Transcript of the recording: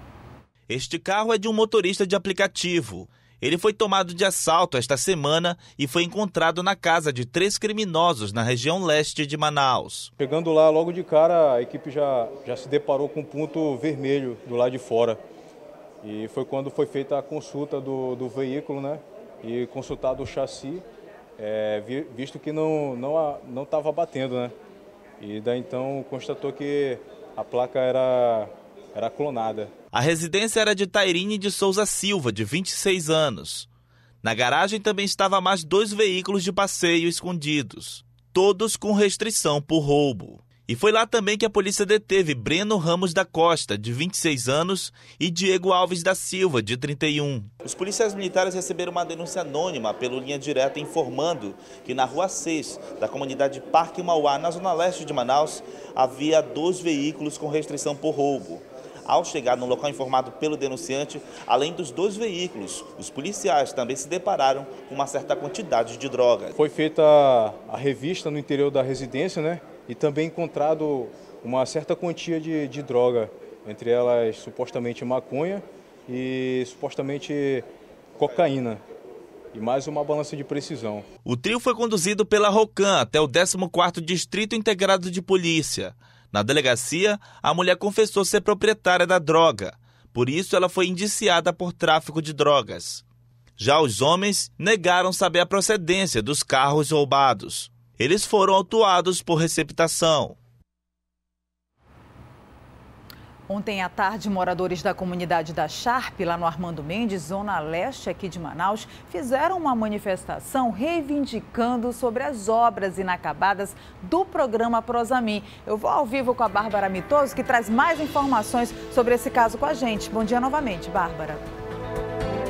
Este carro é de um motorista de aplicativo. Ele foi tomado de assalto esta semana e foi encontrado na casa de três criminosos na região leste de Manaus. Chegando lá, logo de cara, a equipe já, já se deparou com um ponto vermelho do lado de fora. E foi quando foi feita a consulta do, do veículo, né? E consultado o chassi, é, visto que não não não estava batendo, né? E daí então constatou que a placa era era clonada. A residência era de Tairine de Souza Silva, de 26 anos. Na garagem também estava mais dois veículos de passeio escondidos, todos com restrição por roubo. E foi lá também que a polícia deteve Breno Ramos da Costa, de 26 anos, e Diego Alves da Silva, de 31. Os policiais militares receberam uma denúncia anônima pelo linha direta informando que na rua 6 da comunidade Parque Mauá, na zona leste de Manaus, havia dois veículos com restrição por roubo. Ao chegar no local informado pelo denunciante, além dos dois veículos, os policiais também se depararam com uma certa quantidade de drogas. Foi feita a revista no interior da residência, né? E também encontrado uma certa quantia de, de droga, entre elas supostamente maconha e supostamente cocaína e mais uma balança de precisão. O trio foi conduzido pela Rocan até o 14º Distrito Integrado de Polícia. Na delegacia, a mulher confessou ser proprietária da droga. Por isso, ela foi indiciada por tráfico de drogas. Já os homens negaram saber a procedência dos carros roubados. Eles foram autuados por receptação. Ontem à tarde, moradores da comunidade da Sharp, lá no Armando Mendes, zona leste aqui de Manaus, fizeram uma manifestação reivindicando sobre as obras inacabadas do programa Prosamin. Eu vou ao vivo com a Bárbara Mitoso, que traz mais informações sobre esse caso com a gente. Bom dia novamente, Bárbara.